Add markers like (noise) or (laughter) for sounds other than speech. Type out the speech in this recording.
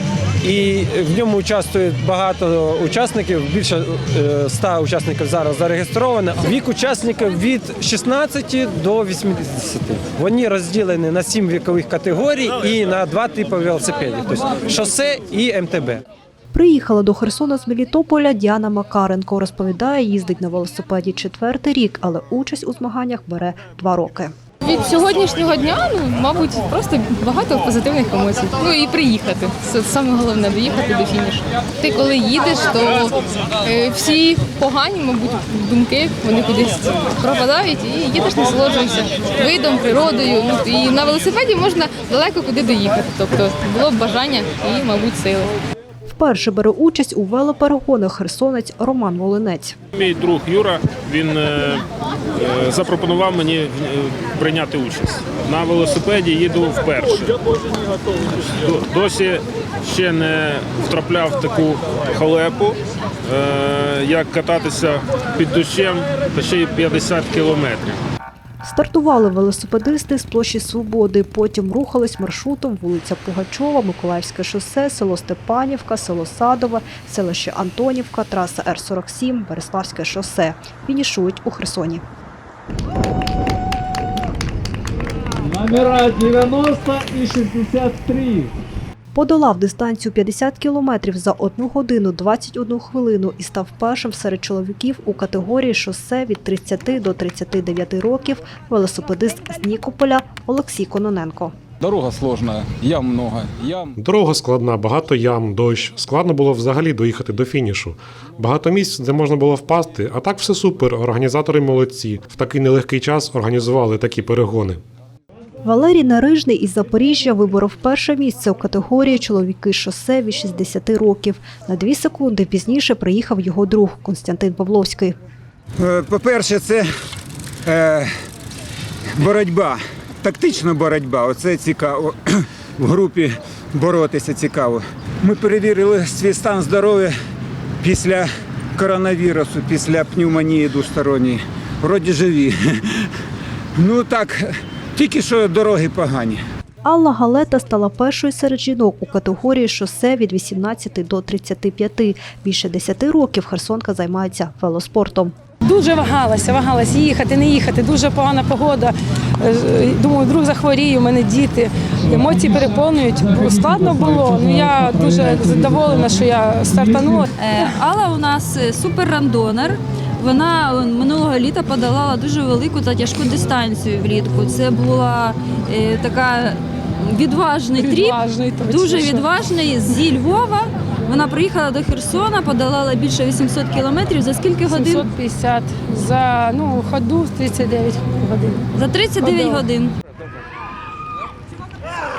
і в ньому участвує багато учасників. Більше е, 100 учасників зараз зареєстровано. Вік учасників від 16 до 80. Вони розділені на 7 вікових категорій і на два типи велосипедів, тобто шосе і МТБ. Приїхала до Херсона з Мелітополя Діана Макаренко. Розповідає, їздить на велосипеді четвертий рік, але участь у змаганнях бере два роки. Від сьогоднішнього дня, ну мабуть, просто багато позитивних емоцій. Ну і приїхати. Це саме головне доїхати до фінішу. Ти коли їдеш, то е, всі погані, мабуть, думки вони кудись пропадають і їдеш, насолоджуєшся видом, природою. Ну і на велосипеді можна далеко куди доїхати. Тобто було б бажання і, мабуть, сили. Вперше бере участь у велоперегонах херсонець Роман Волинець. Мій друг Юра він е, е, запропонував мені е, прийняти участь. На велосипеді їду вперше. Досі ще не втрапляв в таку халепу, як кататися під дощем та ще й 50 кілометрів. Стартували велосипедисти з площі Свободи, потім рухались маршрутом вулиця Пугачова, Миколаївське шосе, село Степанівка, село Садове, селище Антонівка, траса Р-47, Береславське шосе. Фінішують у Херсоні. Номера 90 і 63. Подолав дистанцію 50 кілометрів за 1 годину 21 хвилину і став першим серед чоловіків у категорії шосе від 30 до 39 років велосипедист з Нікополя Олексій Кононенко. Дорога сложная, ям много. Ям Дорога складна, багато ям, дощ. Складно було взагалі доїхати до фінішу. Багато місць, де можна було впасти, а так все супер. Організатори молодці. В такий нелегкий час організували такі перегони. Валерій Нарижний із Запоріжжя виборов перше місце у категорії чоловіки шосе від 60 років. На дві секунди пізніше приїхав його друг Константин Павловський. Е, По-перше, це е, боротьба, тактична боротьба. Оце цікаво. (clears throat) В групі боротися цікаво. Ми перевірили свій стан здоров'я після коронавірусу, після пневмонії двосторонньої. Вроді живі. (laughs) Ну так, тільки що дороги погані. Алла Галета стала першою серед жінок у категорії шосе від 18 до 35. Більше 10 років херсонка займається велоспортом. Дуже вагалася, вагалася їхати, не їхати. Дуже погана погода. Е, Думаю, друг захворіє, у мене діти. Емоції переповнюють. Складно було. Ну я дуже задоволена, що я стартанула. Е, Алла у нас е, суперрандонер. Вона минулого літа подолала дуже велику та тяжку дистанцію влітку. Це була е, така відважний тріп, Відважний, точно, дуже що. відважний зі Львова. Вона приїхала до Херсона, подолала більше 800 кілометрів. За скільки годин? 750 за ну, ходу в 39 годин. За 39 Подолала. годин.